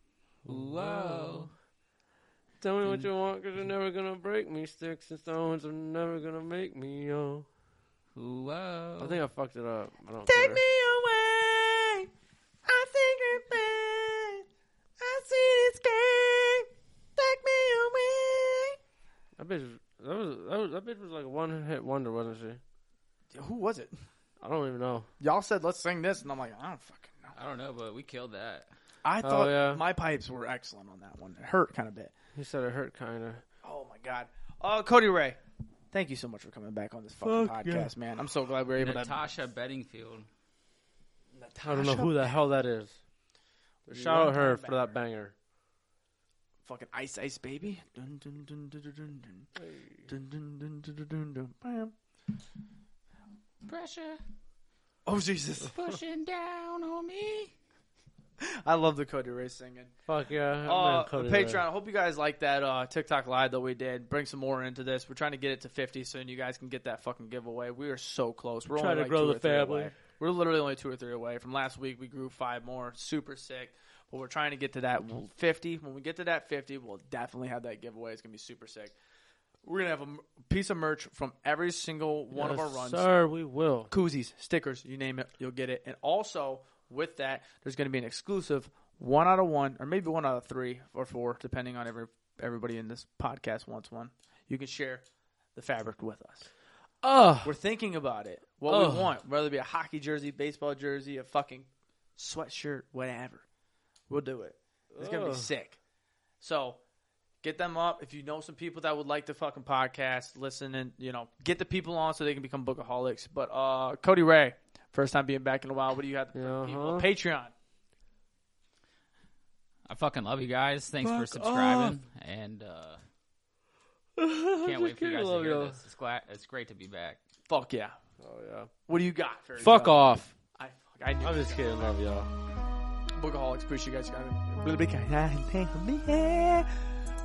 whoa. Tell me what you want, cause you're never gonna break me. Sticks and stones are never gonna make me. Oh, Whoa. I think I fucked it up. I don't Take care. me away. I think it bad. I see this game. Take me away. That bitch, that was, that was that bitch was like a one hit wonder, wasn't she? Who was it? I don't even know. Y'all said let's sing this, and I'm like, I don't fucking know. I don't know, but we killed that. I thought Oh, yeah. my pipes were excellent on that one. It hurt kind of bit. He said it hurt, kinda. Oh my god. Oh, Cody Ray. Thank you so much for coming back on this fucking Fuck yeah. podcast, man. I'm so glad we were able Natasha Bedingfield. I don't know who the hell that is. Shout out her for that banger. to fucking Ice Ice Baby. Dun, dun, dun, dun, dun, dun, dun. Dun, dun, dun, dun, dun, dun, dun. Bam. Pressure Oh Jesus. pushing down on me. I love the Cody Ray singing. Fuck yeah! Uh, man, Cody Ray. Patreon. I hope you guys like that uh, TikTok live that we did. Bring some more into this. We're trying to get it to 50 soon. You guys can get that fucking giveaway. We are so close. We're Try only to like grow two the or three family. away. We're literally only two or three away. From last week, we grew five more. Super sick. But we're trying to get to that 50. When we get to that 50, we'll definitely have that giveaway. It's gonna be super sick. We're gonna have a m- piece of merch from every single one of Yes, our runs Sir, we will. koozies, stickers, you name it, you'll get it. And also with that, there's going to be an exclusive one out of one, or maybe one out of three or four, depending on every everybody in this podcast wants one. You can share the fabric with us. Oh, We're thinking about it. What Ugh. we want, whether it be a hockey jersey, baseball jersey, a fucking sweatshirt, whatever. We'll do it. It's gonna be Ugh. sick. So get them up. If you know some people that would like the fucking podcast, listen and you know, get the people on so they can become bookaholics. But uh Cody Ray, first time being back in a while, what do you have to Uh-huh. people? Patreon. I fucking love you guys. Thanks for subscribing, and uh, can't wait for you guys to hear this. It's, glad, it's great to be back. Fuck yeah. Oh yeah. What do you got for Fuck off. I fuck I knew I'm just kidding. Love y'all. Bookaholics, appreciate you guys coming. Really big guy.